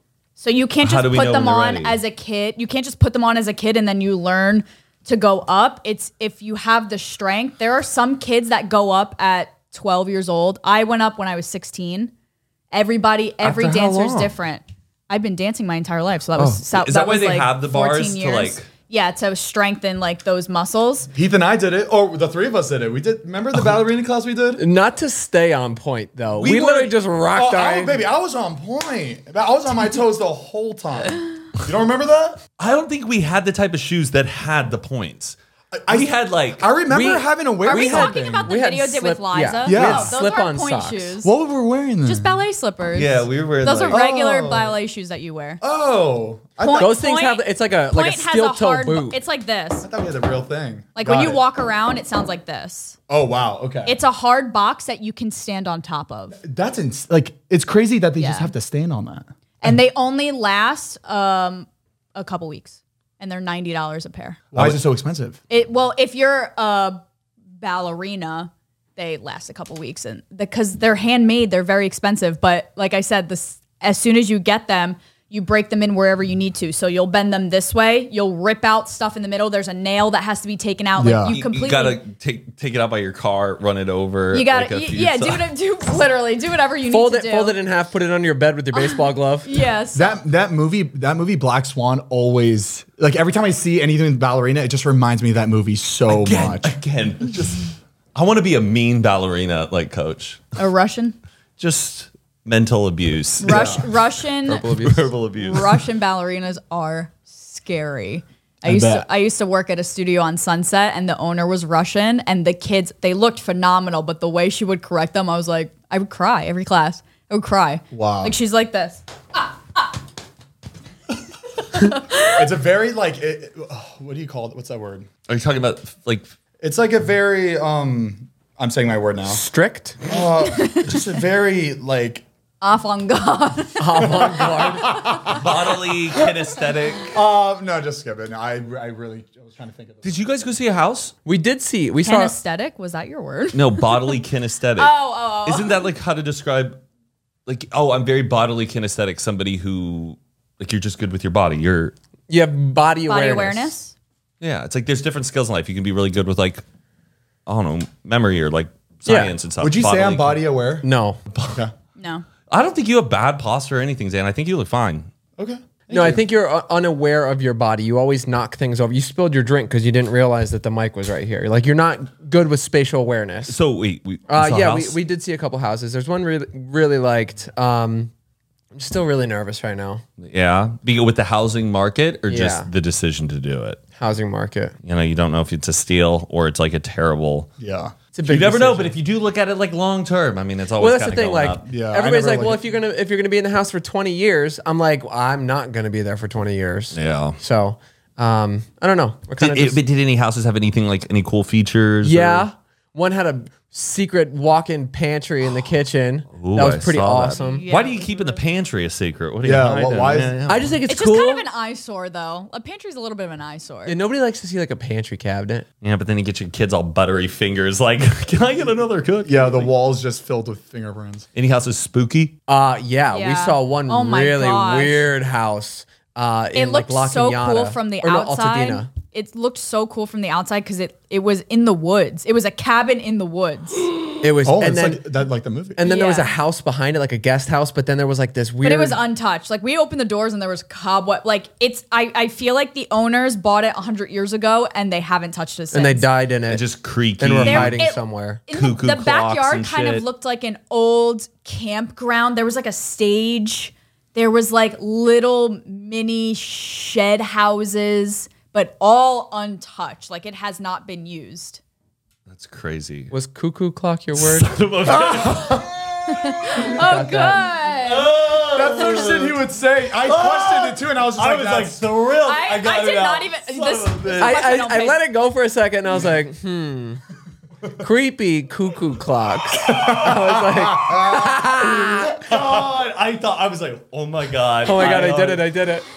So you can't How just do we know put them when they're on ready? as a kid. You can't just put them on as a kid and then you learn to go up. It's if you have the strength. There are some kids that go up at 12 years old. I went up when I was 16. Everybody, every After how dancer is long? different. I've been dancing my entire life, so that was so, Oh. Is that why was they like have the 14 bars to, years. like- yeah to strengthen like those muscles. Heath and I did it, or the three of us did it. We did. Remember the ballerina class we did? Not to stay on point though. We, were- literally just rocked Oh, our I, baby, I was on point. I was on my toes the whole time. You don't remember that? I don't think we had the type of shoes that had the points. I- we had like I remember We- having a wear. Are we, something. talking about the We had video did with slip- yeah. Liza? Yeah. We had No, those slip-on aren't point socks. shoes. What were we wearing then? Just ballet slippers. Yeah, we were Those like- oh. are regular ballet shoes that you wear. Oh, I thought, Point- Those things have- it's like a- like a point has steel toe hard- boot. It's like this. I thought we had the real thing. Like Got when you it. walk around, it sounds like this. Oh wow. Okay. It's a hard box that you can stand on top of, that's ins- like it's crazy that they Yeah. just have to stand on that. and they only last um, a couple weeks, and they're ninety dollars a pair. Why is it so expensive? It well, if you're a ballerina, they last a couple weeks, and because they're handmade, they're very expensive. But like I said, this as soon as you get them, you break them in wherever you need to. So you'll bend them this way, you'll rip out stuff in the middle. There's a nail that has to be taken out. Yeah. Like You- you completely You gotta take take it out by your car, run it over. You got to like a yeah, do pizza. what do literally do whatever you Fold need it, to do. fold it in half, put it under your bed with your baseball glove. Yes. That that movie that movie Black Swan always like every time I see anything with ballerina, it just reminds me of that movie so again, much. again. Just I want to be a mean ballerina like coach. a Russian Just mental abuse, Rush, Russian verbal abuse. Russian ballerinas are scary. I used bet. to I used to work at a studio on Sunset and the owner was Russian and the kids they looked phenomenal, but the way she would correct them, I was like, I would cry every class. I would cry. Wow. Like she's like this. It's a very like it, oh, what do you call it? What's that word? Are you talking about like? It's like a very um I'm saying my word now. Strict. Just a very like Off on Oh God. bodily kinesthetic. uh no, just skip it. No, I I really I was trying to think of it. Did you guys go see a house? We did see. We saw. Kinesthetic? Was that your word? No, bodily kinesthetic. Oh, oh, oh. Isn't that like how to describe like oh, I'm very bodily kinesthetic, somebody who like you're just good with your body. You're You have body, Body awareness. awareness? yeah, it's like there's different skills in life. You can be really good with like I don't know, memory or like science and stuff. Would you say I'm Bodily- body aware? No. Okay. No. I don't think you have bad posture or anything, Zan. I think you look fine. Okay. No, I think you're uh, unaware of your body. You always knock things over. You spilled your drink because you didn't realize that the mic was right here. Like you're not good with spatial awareness. So wait, we Uh, saw a yeah, we, house? we did see a couple houses. There's one really really liked. Um, I'm still really nervous right now. yeah. Be with the housing market or Yeah. just the decision to do it. Housing market. You know, you don't know if it's a steal or it's like a terrible Yeah. It's a big you never know, decision. but if you do look at it like long term, I mean, it's always well, that's the kinda thing. going Like, up. Yeah, I everybody's never like, "Well, like- if you're gonna if you're gonna be in the house for 20 years, I'm like, I'm not gonna be there for 20 years." yeah. So, um, I don't know. We're kind Did, of it- but did any houses have anything like any cool features? or- yeah. One had a secret walk-in pantry in the kitchen. Ooh, that was I pretty saw that. awesome. Why do you keep in the pantry a secret? What do you Yeah, hide wh- in why is- there? I just think it's, It's cool. just kind of an eyesore though. A pantry's a little bit of an eyesore. Yeah, nobody likes to see like a pantry cabinet. Yeah, but then you get your kids all buttery fingers. Like, can I get another cook? Yeah, the walls just filled with fingerprints. Any house is spooky? Uh yeah, we Yeah. saw one Oh my really gosh. weird house. Uh, it in looked like so Lacaniana. cool from the Or no, outside. Altadena. It looked so cool from the outside because it, it was in the woods. It was a cabin in the woods. It was, Oh, and it's then like that like the movie. and then there was a Yeah. house behind it, like a guest house. But then there was like this weird. But it was untouched. Like we opened the doors and there was cobweb. Like it's I, I feel like the owners bought it hundred years ago and they haven't touched it since. and they died in it. It's just creaky. and we're There- hiding it- somewhere. In the, cuckoo the clocks backyard and kind shit. of looked like an old campground. There was like a stage. There was like little mini shed houses, but all untouched. Like it has not been used. That's crazy. Was cuckoo clock your word? Oh, good. That's some shit he would say. I questioned it too, and I was just like, "That's- thrilled. I, I, did not even. This, this I, question I, don't I pay- let it go for a second and I was like, hmm. Creepy cuckoo clocks. I was like, God, I thought I was like, oh my god. oh my god, I did it, I did it.